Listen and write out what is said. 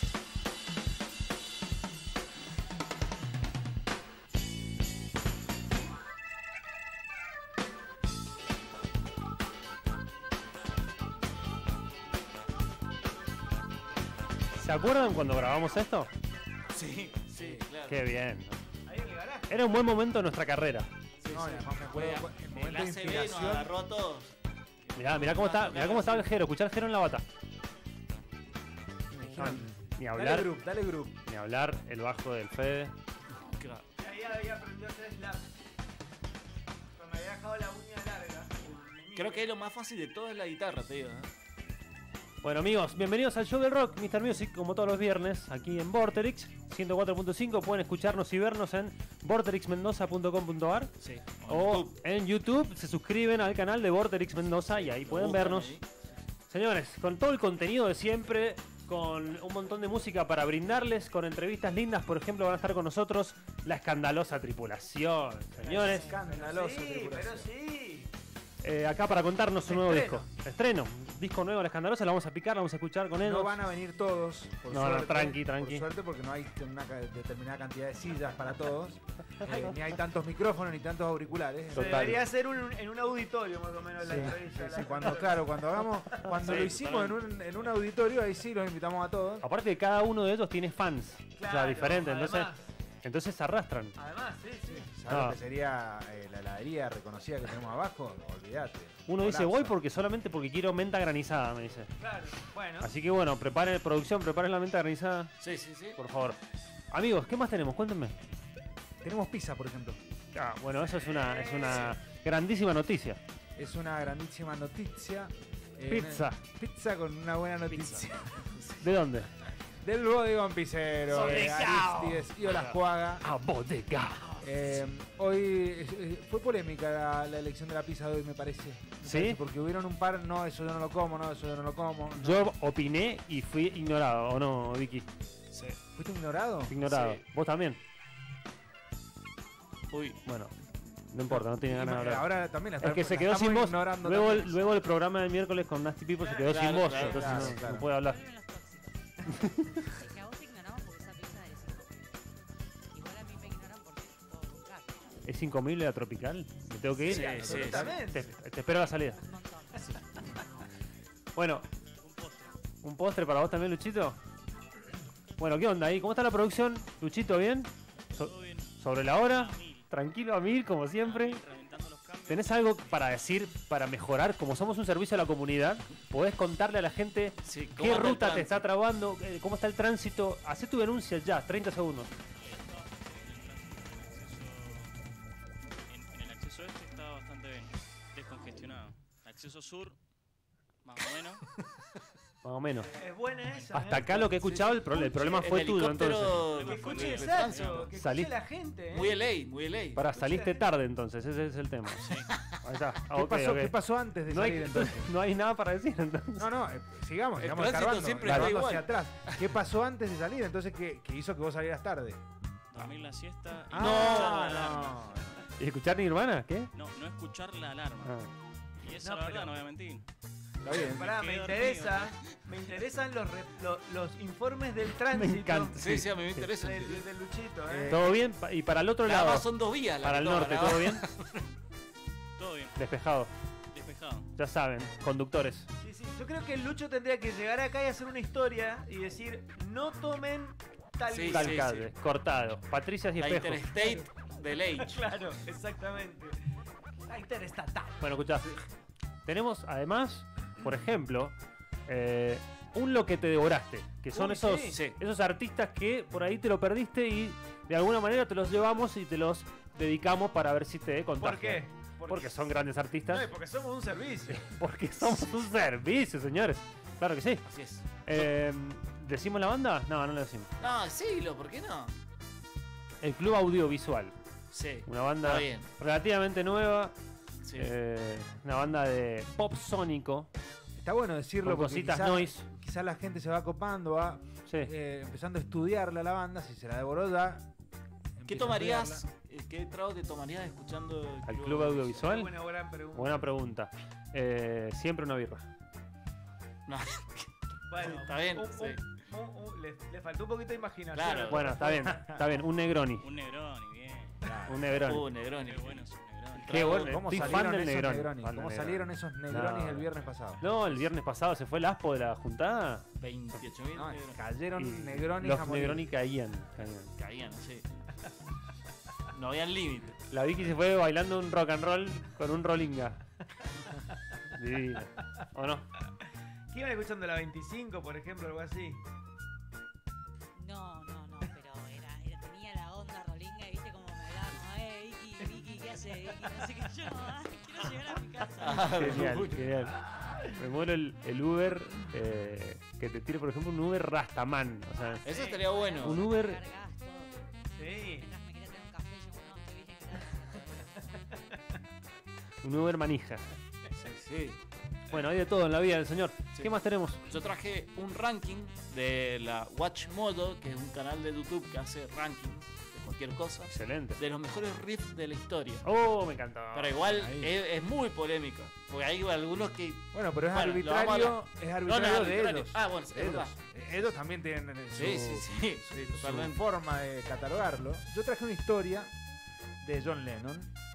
¿Se acuerdan cuando grabamos esto? Sí, sí, claro. Qué bien. Ahí en el garaje. Era un buen momento de nuestra carrera. Sí, No, sí. y además me acuerdo Fue- cu- el el momento de ACB nos inspiración. agarró a todos. Mirá, mirá cómo está, mirá cómo estaba el Jero, escuchar Jero en la bata. Me No, dijeron, ni Dale hablar, group, dale group. ni hablar, el bajo del Fede. Claro. Ahí había aprendido a hacer slap. Cuando había dejado la uña larga. Creo que es lo más fácil de todo es la guitarra, te digo. ¿eh? Bueno amigos, bienvenidos al show del rock, Mr. Music, como todos los viernes, aquí en Vorterix 104.5. Pueden escucharnos y vernos en vorterixmendoza.com.ar Sí. o en YouTube. Se suscriben al canal de Vorterix Mendoza y ahí pueden vernos. Señores, con todo el contenido de siempre, con un montón de música para brindarles, con entrevistas lindas, por ejemplo, van a estar con nosotros la escandalosa tripulación, señores. Escandaloso. Sí, pero tripulación. sí. Eh, acá para contarnos un nuevo Estreno. disco. Estreno, un disco nuevo, la escandalosa, la vamos a picar, la vamos a escuchar con él. No van a venir todos. Por No, no, suerte, tranqui, tranqui. Por suerte, porque no hay una ca- determinada cantidad de sillas para todos. Eh, ni hay tantos micrófonos ni tantos auriculares. Total. Se debería hacer un- en un auditorio más o menos la Sí, entrevista. sí, la- sí, cuando, claro, cuando hagamos, cuando Sí, lo hicimos en un, en un auditorio, ahí sí los invitamos a todos. Aparte que cada uno de ellos tiene fans, o sea, Claro, diferente, entonces, además. entonces se arrastran. Además, sí, sí. ¿Sabes No. lo que sería eh, la heladería reconocida que tenemos abajo? Olvídate. Uno dice, Colapsa. voy porque solamente porque quiero menta granizada, me dice. Claro. Bueno. Así que bueno, preparen, producción, preparen la menta granizada, Sí, sí, sí. por favor. Amigos, ¿qué más tenemos? Cuéntenme. Tenemos pizza, por ejemplo. Ah, bueno, eso es una, es una grandísima noticia. Es una grandísima noticia. Eh, Pizza. una- pizza con una buena noticia. ¿De dónde? Del bodegón pizzero. de Sobresao. Aristides y Olascuaga. A bodega. Eh, hoy eh, fue polémica la, la elección de la pizza de hoy, me parece. Me ¿Sí? parece, Porque hubieron un par, no, eso yo no lo como, no, eso yo no lo como. No. Yo opiné y fui ignorado, ¿o no, Vicky? Sí. ¿Fuiste ignorado? Fui ignorado. Sí. ¿Vos también? Uy. Bueno, no importa, no tenía ganas de Imagina, hablar. Ahora también la Es que estamos- se la quedó sin estamos voz. ignorando Luego el, también. luego el programa del miércoles con Nasty People se quedó Claro, sin voz, claro, entonces claro, no, claro. no puede hablar. Vuelven los tóxicos. Es que a vos te ignoramos porque esa pizza es incompleta. Igual a mí me ignoran porque es todo con carne. ¿Es incomible la tropical? ¿Me tengo que ir? Sí, sí, sí. Te, Absolutamente. te espero a la salida. Un montón. Bueno, un postre para vos también, Luchito. Bueno, ¿qué onda ahí? ¿Cómo está la producción? Luchito, ¿bien? So- ¿Sobre la hora? Tranquilo, a mil, como siempre. ¿Tenés algo para decir, para mejorar? Como somos un servicio a la comunidad, podés contarle a la gente Sí, ¿cómo qué anda el ruta te tránsito? está trabando, eh, cómo está el tránsito. Hacé tu denuncia ya, 30 segundos. En, en el acceso este está bastante bien, descongestionado. Acceso sur, más o menos. Más o menos. Es buena esa. Hasta eh. acá lo que he escuchado, el, pro- el problema fue tuyo entonces. Que escuche entonces. exacto. Que Salí- escuche la gente. eh. Muy LA, muy LA. Pará, saliste tarde entonces, ese es el tema. Ahí está. Ah, ¿Qué, ok, pasó, ok. qué pasó antes de No hay, salir entonces? no hay nada para decir entonces. No, no, eh, sigamos, El sigamos tránsito escarbando, siempre escarbando está hacia atrás. ¿Qué pasó antes de salir entonces que, que hizo que vos salieras tarde? Dormir la siesta y Ah, ¿Y escuchar Nirvana? ¿Qué? no. No, no escuchar la alarma. Ah, Y eso No, la pero- verdad, no voy a mentir. Está bien. Pará, me Qué interesa. Me interesan los, re- lo- los informes del tránsito. encanta. Sí, sí, a mí me interesa. Del, del- del Luchito, eh. ¿Todo bien? Pa- Y para el otro Nada más lado, son dos vías. la para que el toma, norte, nada más. ¿todo bien? Todo bien, Despejado, despejado. ya saben, conductores. Sí, sí. Yo creo que el Lucho tendría que llegar acá y hacer una historia y decir, no tomen tal Sí, Tal sí. calle, cortado. Patricias y La espejos. Interstate de LA. Claro, exactamente. La interestatal. Bueno, escuchá. Tenemos además, por ejemplo, eh, un lo que te devoraste, que son Uy, esos, sí. Sí. esos artistas que por ahí te lo perdiste y de alguna manera te los llevamos y te los dedicamos para ver si te contagian. ¿Por qué? Porque son grandes No, y artistas. porque somos un servicio. Porque somos un servicio, señores. Claro que sí. Así es. Eh, ¿Decimos la banda? No, no la decimos. No, decilo, ¿por qué no? El Club Audiovisual. Sí. Una banda Está bien. relativamente nueva. sí. eh, una banda de pop sónico. Está bueno decirlo Con porque cositas quizá- noise. quizá la gente se va copando, va Sí. eh, empezando a estudiarla la banda, si se la devoró ya. ¿Qué empieza a tomarías? estudiarla. eh, ¿Qué trago te tomarías escuchando el Al Club Audiovisual. Buena, buena pregunta. Buena pregunta. Eh, siempre una birra. No, Bueno, Está bien, un- un- sí. un- un- le, le faltó un poquito de imaginación. Claro. Bueno, está bien, está bien. Un Negroni. Un Negroni, bien. Un Negroni. uh, Negroni. Qué bueno es un Negroni. Qué trago. bueno, ¿Cómo Estoy fan salieron del esos Negroni, Negronis? fan del ¿Cómo Negroni. salieron esos Negronis No. el viernes pasado? No, el viernes pasado se fue el aspo de la juntada. 28.000 No, negros. cayeron y Negronis a Los morir. Negroni caían, caían. Caían, sí. No había límite. La Vicky se fue bailando un rock and roll con un rollinga. Divino. ¿O no? ¿Qué iban escuchando la 25, por ejemplo, algo así? No, no, no, pero era, era- tenía la onda rolinga, viste como me hablaba, como, eh, Vicky, Vicky, ¿qué haces? Vicky, no sé qué yo, ah, quiero llegar a mi casa. Genial, genial. Me muero el, el Uber eh, que te tire, por ejemplo, un Uber Rastaman. O sea, Eso estaría bueno. Un Uber- Cargas todo. Sí. Mientras me quería tener un café, yo, bueno, estoy bien, gracias. un Uber manija. Sí, sí. Bueno, hay de todo en la vida del señor. Sí. ¿Qué más tenemos? Yo traje un ranking de la Watch Modo, que es un canal de YouTube que hace rankings de cualquier cosa, Excelente. de los mejores riffs de la historia. Oh, me encantó. Pero igual ahí. es, es muy polémico, porque hay algunos que... Bueno, pero es Bueno, lo vamos a arbitrario, es No, no, arbitrario de arbitrario. ellos. Ah, bueno, es de ellos. verdad. Eh, Ellos también tienen eh, su, Sí, sí, sí, sí, su totalmente. forma de catalogarlo. Yo traje una historia de John Lennon,